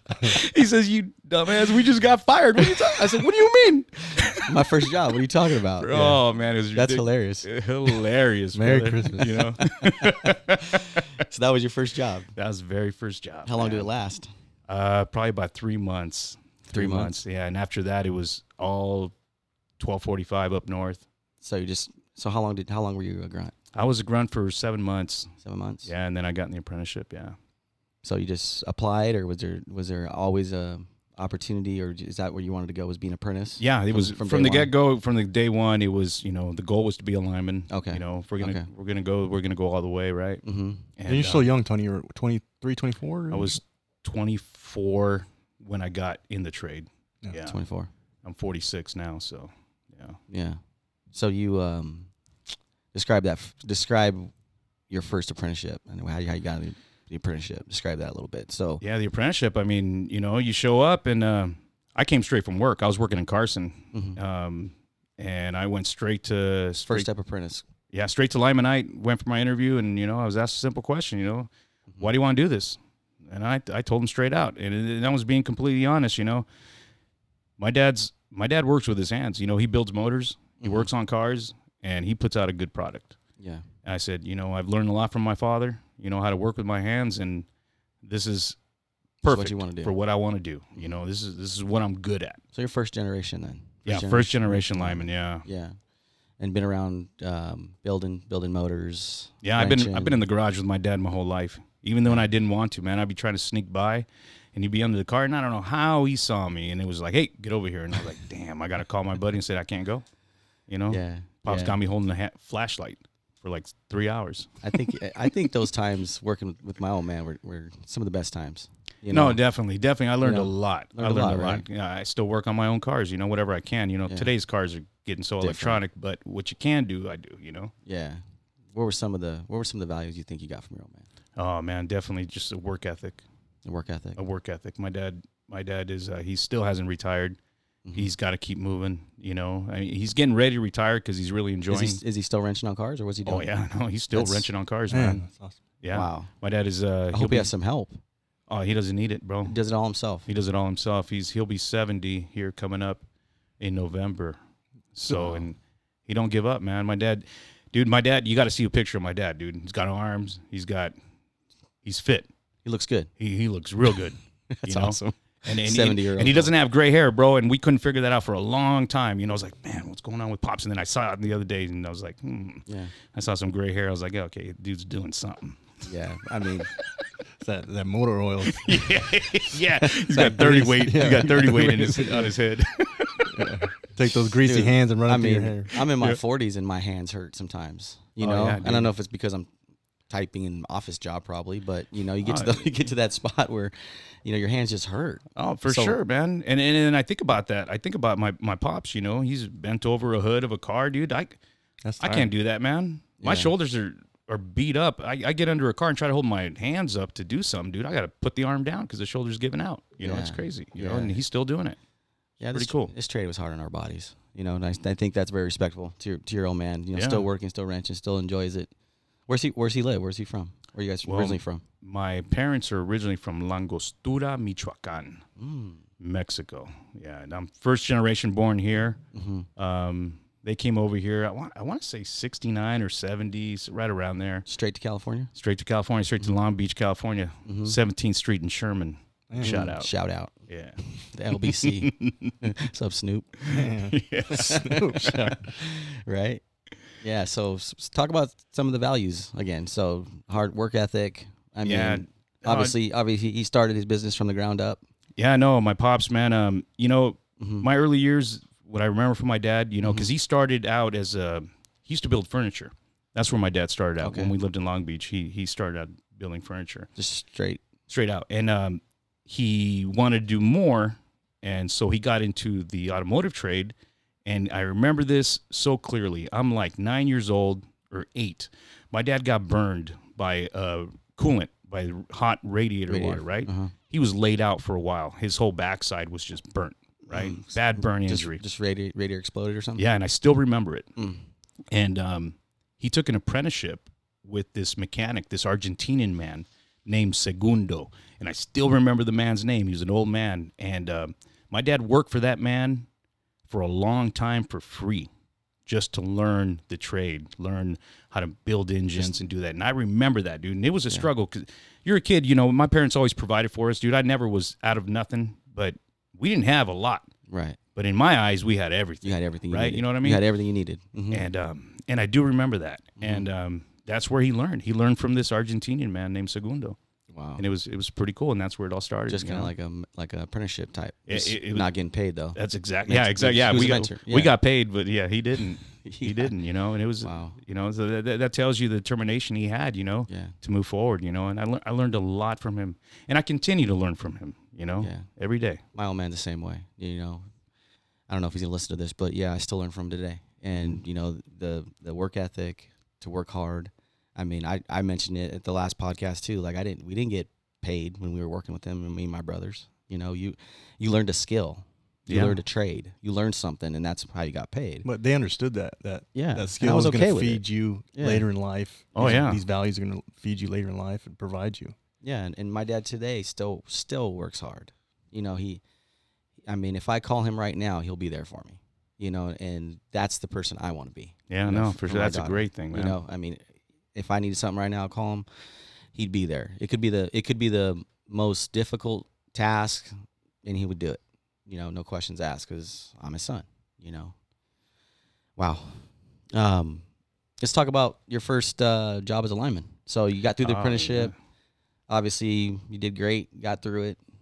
he says, "You dumbass, we just got fired." What are you talking? I said, "What do you mean?" My first job. What are you talking about? Yeah. Oh man, it was That's ridic- hilarious. Hilarious. Merry brother. Christmas. You know, So that was your first job. that was the very first job. How long man. did it last? Uh, probably about three months. Three, months. Yeah, and after that, it was all twelve forty-five up north. So you just so how long did how long were you a grunt? I was a grunt for seven months. Seven months. Yeah, and then I got in the apprenticeship. Yeah. So you just applied, or was there was there always a opportunity, or is that where you wanted to go? Was being apprentice? Yeah, it From- was from from, day the one? get go. From the day one, it was you know the goal was to be a lineman. Okay. you know if we're gonna Okay. we're gonna go we're gonna go all the way, right? Mm-hmm. And, you're uh, still young, Tony. You're 23, 24? I was 24 when I got in the trade. Yeah. Yeah, Twenty four. I'm 46 now, so yeah. Yeah. So you um, describe that. f- Describe your first apprenticeship and how you, how you got the apprenticeship. Describe that a little bit. So Yeah, the apprenticeship. I mean, you know, you show up and uh, I came straight from work. I was working in Carson, mhm. um, and I went straight to first straight, step apprentice. yeah, straight to Lymanite. Went for my interview, and you know, I was asked a simple question. You know, why do you want to do this? And I, I told him straight out, and, and I was being completely honest. You know, my dad's my dad works with his hands. You know, he builds motors, he Mhm. works on cars, and he puts out a good product. Yeah. And I said, you know, I've learned a lot from my father. You know how to work with my hands, and this is This is perfect what you wanna do. for what I want to do. You know, this is this is what I'm good at. So you're first generation then. yeah, first generation lineman. Yeah, Yeah. And been around um, building building motors. Yeah, I've been I've been wrenching. in the garage with my dad my whole life. Even though when I didn't want to, man, I'd be trying to sneak by, and he'd be under the car, and I don't know how he saw me, and it was like, "Hey, get over here!" And I was like, "Damn, I gotta call my buddy and say I can't go." You know, Yeah. pops yeah. got me holding a ha- flashlight for like three hours. I think I think those times working with my old man were, were some of the best times. You no, definitely, definitely, I learned know, a lot. learned I a learned lot, a lot. right? Yeah, I still work on my own cars. You know, whatever I can. You know, Yeah. today's cars are getting so Different. electronic, but what you can do, I do. You know. yeah. What were some of the what were some of the values you think you got from your old man? Oh man, definitely just a work ethic. The work ethic. a work ethic. My dad, my dad is uh, he still hasn't retired. Mm-hmm. He's got to keep moving. You know, I mean, he's getting ready to retire because he's really Is enjoying. he, is he still wrenching on cars or what's he doing? oh yeah, no, he's still That's- wrenching on cars, Man, man. that's awesome. Yeah, Wow. my dad is. Uh, I he'll hope be, he has some help. oh, he doesn't need it, bro. He does it all himself. He does it all himself. He's he'll be seventy here coming up in November. So Wow. and he don't give up, man. My dad, dude, my dad. You got to see a picture of my dad, dude. He's got no arms. He's got, he's fit. He looks good. He he looks real good. That's know? awesome. and, and, 70 and- year and he old. doesn't have gray hair, bro. And we couldn't figure that out for a long time. You know, I was like, man, what's going on with pops? And then I saw it the other day, and I was like, hmm. Yeah. I saw some gray hair. I was like, okay, dude's doing something. Yeah. I mean, It's that, that motor oil. yeah, yeah. He's got thirty weight. He's got thirty weight in his on his head. Take those greasy Dude, hands and run it I through your mean, hair. I'm in my 40s and my hands hurt sometimes. You Oh, know, yeah, I don't dude. know if it's because I'm typing in office job probably, but you know, you get to Oh, the, you get to that spot where, you know, your hands just hurt. Oh, for So- sure, man. And, and and I think about that. I think about my my pops. You know, he's bent over a hood of a car, dude. I That's I can't do that, man. My Yeah. shoulders are are beat up, I, I get under a car and try to hold my hands up to do something, dude. I got to put the arm down because the shoulder's giving out. You know, it's Yeah. crazy. You know, Yeah. and he's still doing it. Yeah, pretty this, cool. This trade was hard on our bodies, you know, and I, I think that's very respectful to your to your old man. You know, Yeah. still working, still wrenching, still enjoys it. Where's he? Where's he live? Where's he from? Where you guys Well, originally from? My parents are originally from Langostura, Michoacan, Mm. Mexico. Yeah, and I'm first generation born here. hmm Um, they came over here. I want I want to say 69 or 70s, right around there. Straight to California. Straight to California, straight to Long Beach, California, 17th Street in Sherman. Shout out. Shout out Yeah. the LBC. What's up, Snoop? yes. Right? Yeah. So s- s- talk about some of the values again. So hard work ethic. I mean, Yeah. Oh, I- obviously, obviously, he started his business from the ground up. Yeah, no, my pops, man. Um, you know, Mhm. my early years, what I remember from my dad, you know, because he started out as a he used to build furniture. That's where my dad started out when Okay. we lived in Long Beach. He he started out building furniture Just straight. straight out, and um, he wanted to do more, and so he got into the automotive trade. And I remember this so clearly. I'm like nine years old or eight. My dad got burned by uh, coolant by hot radiator, water, Radiator. right? Uh-huh. he was laid out for a while. His whole backside was just burnt, right? Bad burn Mm. Just injury. just radio, radio exploded or something. yeah, and I still remember it. Mm. And um, he took an apprenticeship with this mechanic, this Argentinian man named Segundo. And I still remember the man's name. He was an old man. And um, my dad worked for that man for a long time for free just to learn the trade, learn how to build engines and do that. And I remember that, dude. And it was a struggle because you're a kid, you know, my parents always provided for us, dude. I never was out of nothing, but we didn't have a lot. Right. But in my eyes, we had everything. You had everything. Right, needed. you know what I mean? You had everything you needed. Mhm. and um, and I do remember that, Mm-hmm. and um, that's where he learned. He learned from this Argentinian man named Segundo, Wow. and it was it was pretty cool, and that's where it all Oh. started. just you kind of know? like a m- like an apprenticeship type. It- Just it- it was- not getting paid though. that's exactly Mentor- yeah exactly yeah he was we a got mentor, we yeah. got paid, but yeah he didn't he Yeah. didn't you know, and it was Wow. you know so that- that, that tells you the determination he had you know Yeah. to move forward you know, and I lear- I learned a lot from him, and I continue to learn from him you know Yeah. every day. My old man the same way. You know, I don't know if he's gonna listen to this, but yeah, I still learn from him today. And you know the the work ethic to work hard. I mean, I I mentioned it at the last podcast too. Like I didn't we didn't get paid when we were working with him. Me and my brothers. You know, you you learned a skill. You Yeah. learned a trade. You learned something, and that's how you got paid. But they understood that that Yeah, and I that skill was was, okay going to with it. feed you Yeah. later in life. Oh, These- yeah. these values are going to feed you later in life and provide you. Yeah, and, and my dad today still still works hard. You know, he I mean, if I call him right now, he'll be there for me. You know, and that's the person I want to be. Yeah, you know, no, f- for sure. my That's a daughter. great thing, man. You know, I mean, if I needed something right now, I'll call him. He'd be there. It could be the it could be the most difficult task and he would do it. You know, no questions asked cuz I'm his son, you know. Wow. Um let's talk about your first uh, job as a lineman. So you got through the Oh, apprenticeship obviously you did great, got through it.